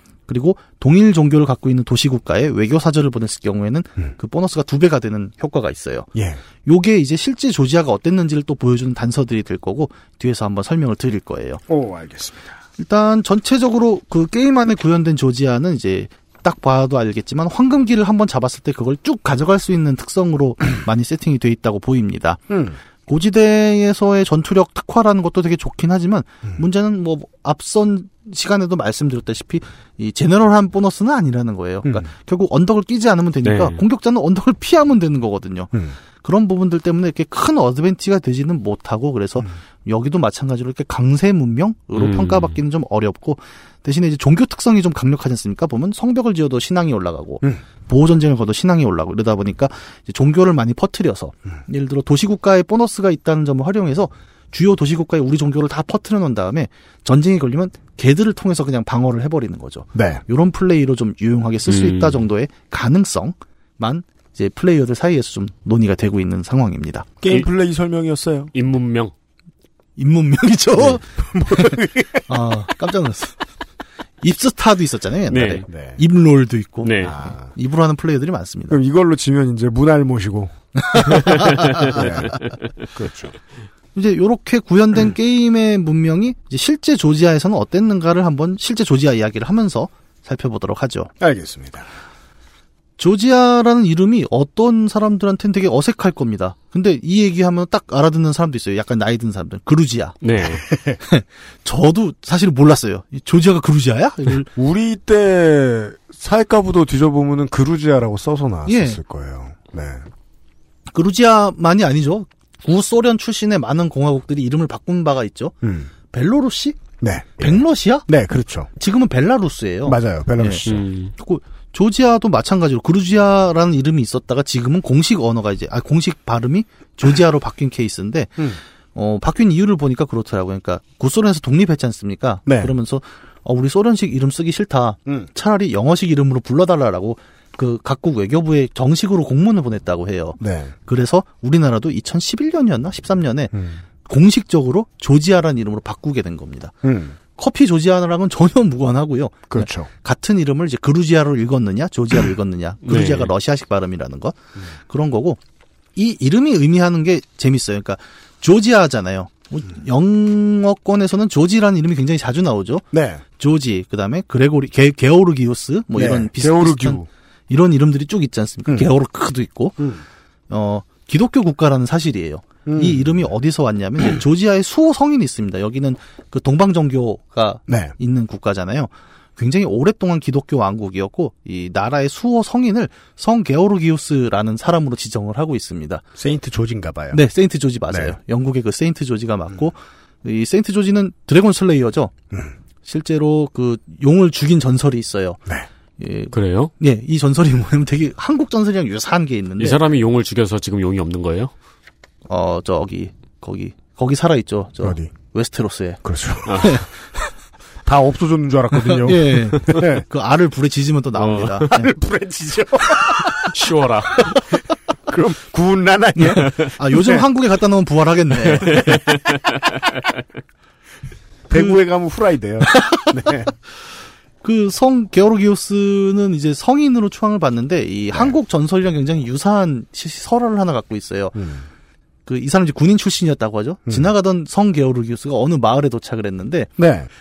그리고 동일 종교를 갖고 있는 도시 국가에 외교 사절을 보냈을 경우에는 음. 그 보너스가 두 배가 되는 효과가 있어요. 예. 요게 이제 실제 조지아가 어땠는지를 또 보여주는 단서들이 될 거고 뒤에서 한번 설명을 드릴 거예요. 오, 알겠습니다. 일단 전체적으로 그 게임 안에 구현된 조지아는 이제 딱 봐도 알겠지만 황금기를 한번 잡았을 때 그걸 쭉 가져갈 수 있는 특성으로 많이 세팅이 돼 있다고 보입니다. 음. 고지대에서의 전투력 특화라는 것도 되게 좋긴 하지만 음. 문제는 뭐 앞선 시간에도 말씀드렸다시피 이 제너럴한 보너스는 아니라는 거예요. 그러니까 음. 결국 언덕을 끼지 않으면 되니까 네. 공격자는 언덕을 피하면 되는 거거든요. 음. 그런 부분들 때문에 이렇게 큰 어드벤티가 되지는 못하고 그래서 여기도 마찬가지로 이렇게 강세 문명으로 음. 평가받기는 좀 어렵고 대신에 이제 종교 특성이 좀 강력하지 않습니까? 보면 성벽을 지어도 신앙이 올라가고 음. 보호 전쟁을 거도 신앙이 올라가고 이러다 보니까 이제 종교를 많이 퍼뜨려서 예를 들어 도시국가에 보너스가 있다는 점을 활용해서 주요 도시국가에 우리 종교를 다 퍼뜨려 놓은 다음에 전쟁이 걸리면 걔들을 통해서 그냥 방어를 해버리는 거죠. 네. 이런 플레이로 좀 유용하게 쓸수 음. 있다 정도의 가능성만 이제 플레이어들 사이에서 좀 논의가 되고 있는 상황입니다. 게임 일- 플레이 설명이었어요. 인문명. 인문명이죠. 아 깜짝 놀랐어. 입스타도 있었잖아요 옛날에. 네. 네. 입롤도 있고. 네. 아. 입으로 하는 플레이어들이 많습니다. 그럼 이걸로 지면 이제 문알 모시고. 네. 그렇죠. 이제 요렇게 구현된 게임의 문명이 이제 실제 조지아에서는 어땠는가를 한번 실제 조지아 이야기를 하면서 살펴보도록 하죠. 알겠습니다. 조지아라는 이름이 어떤 사람들한테는 되게 어색할 겁니다. 근데 이 얘기하면 딱 알아듣는 사람도 있어요. 약간 나이 든 사람들. 그루지아. 네. 저도 사실 몰랐어요. 이 조지아가 그루지아야? 우리 때 사회가부도 뒤져보면은 그루지아라고 써서 나왔을 예. 거예요. 네. 그루지아만이 아니죠. 구소련 출신의 많은 공화국들이 이름을 바꾼 바가 있죠. 음. 벨로루시? 네. 백러시아? 네, 그렇죠. 지금은 벨라루스예요. 맞아요. 벨라루스. 음. 그 조지아도 마찬가지로 그루지아라는 이름이 있었다가 지금은 공식 언어가 이제 아 공식 발음이 조지아로 바뀐 케이스인데 음. 어 바뀐 이유를 보니까 그렇더라고요. 그러니까 구소련에서 독립했지 않습니까? 네. 그러면서 어, 우리 소련식 이름 쓰기 싫다. 음. 차라리 영어식 이름으로 불러달라라고 그 각국 외교부에 정식으로 공문을 보냈다고 해요. 네. 그래서 우리나라도 2011년이었나 13년에 음. 공식적으로 조지아라는 이름으로 바꾸게 된 겁니다. 음. 커피 조지아랑은 전혀 무관하고요. 그렇죠. 같은 이름을 이제 그루지아로 읽었느냐, 조지아로 읽었느냐. 그루지아가 네. 러시아식 발음이라는 거. 그런 거고. 이 이름이 의미하는 게 재밌어요. 그러니까 조지아잖아요. 뭐 영어권에서는 조지라는 이름이 굉장히 자주 나오죠. 네. 조지, 그다음에 그레고리 게, 게오르기우스 뭐 네, 이런 비슷한 게오르규. 이런 이름들이 쭉 있지 않습니까? 음. 게오르크도 있고. 음. 어, 기독교 국가라는 사실이에요. 음. 이 이름이 어디서 왔냐면 조지아의 수호 성인이 있습니다. 여기는 그 동방정교가 네. 있는 국가잖아요. 굉장히 오랫동안 기독교 왕국이었고 이 나라의 수호 성인을 성 게오르기우스라는 사람으로 지정을 하고 있습니다. 세인트 조지인가 봐요. 네, 세인트 조지 맞아요. 네. 영국의 그 세인트 조지가 맞고 이 세인트 조지는 드래곤 슬레이어죠. 음. 실제로 그 용을 죽인 전설이 있어요. 네. 예, 그래요? 예, 이 전설이 뭐냐면 되게 한국 전설이랑 유사한 게 있는데 이 사람이 용을 죽여서 지금 용이 없는 거예요? 어 저기 거기 거기 살아 있죠. 저 어디? 웨스테로스에. 그렇죠. 다 없어졌는 줄 알았거든요. 예. 네. 그 알을 불에 지지면 또 나옵니다. 예. 불에 지죠. 쉬워라. 그럼 구운 란 아니야? 아 요즘 한국에 갖다 놓으면 부활하겠네. 대구에 가면 후라이 돼요. 네. 그성 게오르기우스는 이제 성인으로 추앙을 받는데 이 한국 전설이랑 굉장히 유사한 시- 설화를 하나 갖고 있어요. 음. 그 이 사람이 군인 출신이었다고 하죠. 음. 지나가던 성 게오르기우스가 어느 마을에 도착을 했는데 네.